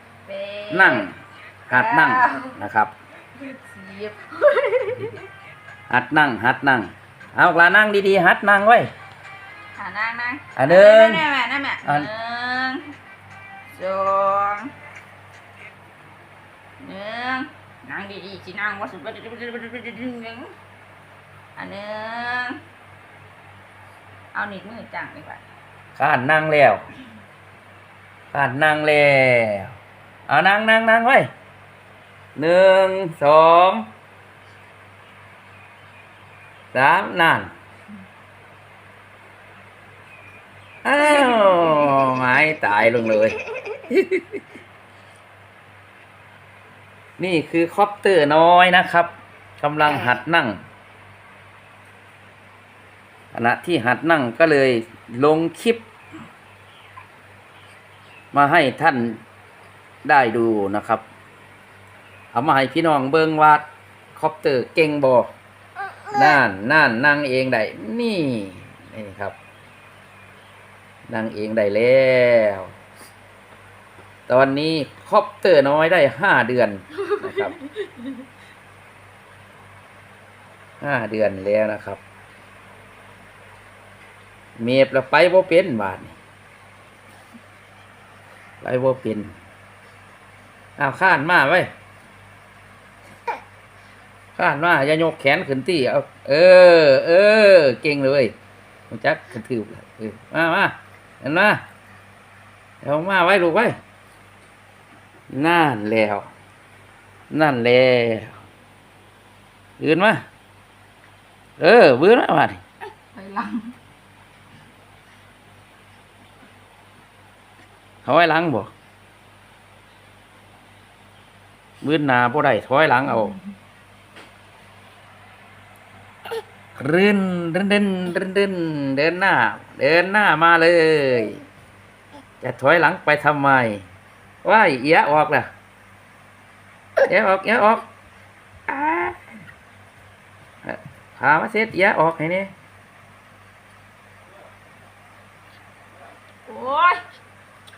นั่งหัดนั่งนะครับสีบหัดนั่ง หัดนั่ง เอาลานั่งดีๆ หัดนั่งไว้อ่านั่งนั่งอะหนึ่งนั่นแม่นั่นแม่อะหนึ่งสองหนึ่งนั่งดีๆสินั่งว่าสุดว่าจะหนึ่งอันหนึ่งเอาหนีบมือจังดีกว่า ข้านนั่งแล้วข้านนั่งแล้วเอานั่งนั่งนั่งไว้หนึ่งสองสามนั่นอ้าวไม้ตายลงเลย นี่คือคอปเตอร์น้อยนะครับกำลังหัดนั่งขณะที่หัดนั่งก็เลย ลงคลิป มาให้ท่านได้ดูนะครับ เอามาให้พี่น้องเบิงว่าคอปเตอร์เก่งบอนั่นนั่นนั่งเองได้ นี่นี่ครับ นั่งเองได้แล้ว ตอนนี้คอปเตอร์น้อยได้ห้าเดือนนะครับห้าเดือนแล้วนะครับ เมียบแล้วไปบ่เป็นบาดนี่ไปบ่เป็นอ้าวข้านมาไว้ข้านมาอย่ายกแขนขึ้นตีเอาเออ เออ เก่งเลยมันจักกระทืบเลยมามาเห็นมาเอามาไว้ลูกไว้นั่นแล้ว นั่นแล้วยืนมาเออบื้นมาบาดนี่ไปลัง ถอยหลังบ่มืดหนาบ่ได้ถอยหลังเอารื่นรื่นรื่นรื่นรื่นเดินหน้า เดินหน้ามาเลย จะถอยหลังไปทำไมว่ายเอียออกล่ะเอียออกเอียออกอ้าพามาเสร็จเอียออกให้นี่โอ้ย